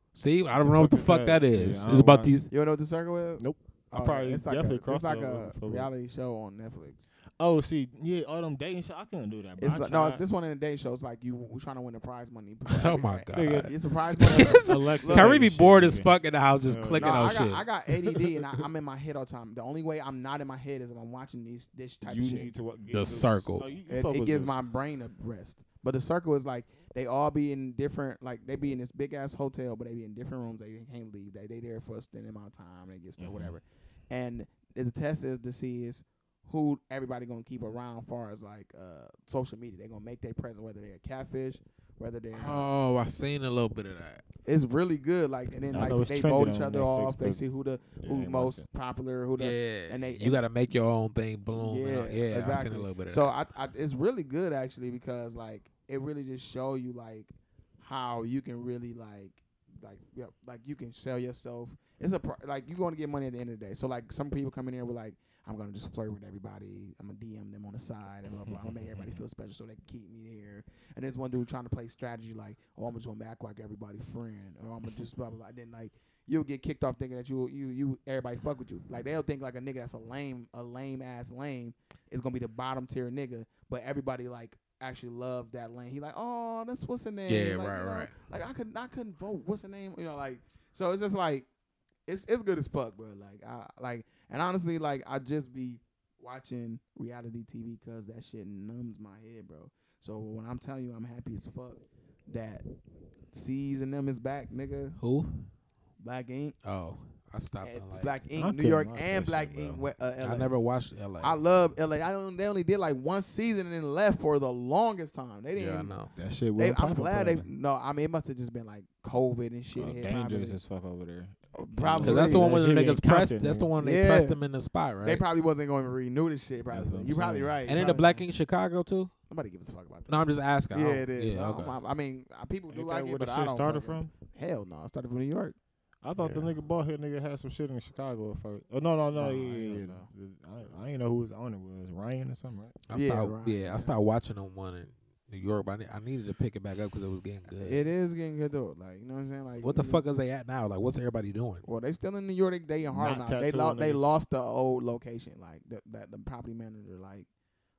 See, I don't The know what the fuck is fuck that? that See, is. I It's don't about watch- these. You don't know what The Circle is? Nope. I Oh, probably it's like definitely a, it's like crossover a for- reality show on Netflix. Oh, see, yeah, all them dating shit. I couldn't do that. Bro. It's I like, no, tried. this one in the day show. It's like you we trying to win the prize money. Oh my Nigga, god. It's a prize money. Alexa. Can we be shit, bored as nigga. fuck in the house just Yeah. clicking No, on I got shit? I got ADD and I, I'm in my head all the time. The only way I'm not in my head is if I'm watching these this type You of shit. need to wa- get The loose. circle. Oh, you- you it, fuck it with gives loose. my brain a rest. But the circle is like they all be in different, like they be in this big ass hotel, but they be in different rooms. They can't leave. They they there for a certain amount of time. They get stuff, Mhm. whatever. And the test is to see is who everybody gonna keep around, far as like uh, social media. They gonna make their present, whether they're a catfish, whether they're. Uh-huh. Oh, I seen a little bit of that. It's really good. Like and then I like know it's they trending vote each on other Netflix, off. They but- see who the Yeah, I who ain't watch most it. popular, who the yeah, and they- you got to make your own thing bloom. Yeah, Yeah, yeah, I seen exactly. a little bit of so that. I, I, it's really good actually because like it really just show you like how you can really like like yeah, like you can sell yourself. It's a pro- like you're going to get money at the end of the day. So like some people come in here with like I'm gonna just flirt with everybody. I'm gonna DM them on the side and blah, blah, blah. I'm gonna make everybody feel special so they can keep me here. And there's one dude trying to play strategy like, oh, I'm just gonna act like everybody friend, or I'm gonna just blah blah. blah. And then like you'll get kicked off thinking that you you you everybody fuck with you. Like they'll think like a nigga that's a lame a lame ass lame is gonna be the bottom tier nigga, but everybody like actually love that lane. He like, oh, that's what's the name? Yeah, like, right, you know, right. Like I couldn't I couldn't vote. What's the name? You know, like so it's just like it's it's good as fuck, bro. Like I like and honestly, like I just be watching reality TV because that shit numbs my head, bro. So when I'm telling you, I'm happy as fuck that C's and them is back, nigga. Who? Black Ink, Oh, I stopped. on, it's like, Black I Ink, New couldn't York, watch and that Black shit, Ink. bro. we- Uh, LA. I never watched LA. I love LA. I don't. They only did like one season in left for the longest time. They didn't. yeah, I know. That shit. They, wasn't I'm popping glad they. probably. No, I mean it must have just been like COVID and shit. Oh, hit dangerous probably. as fuck over there. Probably. Cause that's the one where the That shit niggas ain't pressed. counted, That's the nigga. one they Yeah. pressed them in the spot, right? They probably wasn't going to renew this That's shit. what Probably. I'm You probably saying. right. and in the Probably- Black Ink Chicago too. Nobody gives a fuck about that. No, I'm just asking. I yeah, don't- it is. Yeah, I okay. don't- I, I mean, uh, people do Ain't like that it, where but the I shit don't. started fuck with from? it. Hell no, I started from New York. I thought the Yeah. nigga bought here nigga had some shit in Chicago at first. Oh no no no yeah Oh, hell yeah. yeah. no. I, I didn't know who was on it was Ryan or something right. I Yeah, started, right, yeah, yeah. I started watching on one in New York, but I, ne- I needed to pick it back up because it was getting good. It is getting good though. Like you know what I'm saying? Like What the you- fuck is they at now? Like, what's everybody doing? Well, they still in New York. They, they in Harlem. Not now. They tattooing lost. They niggas. lost the old location. Like the, that, the property manager like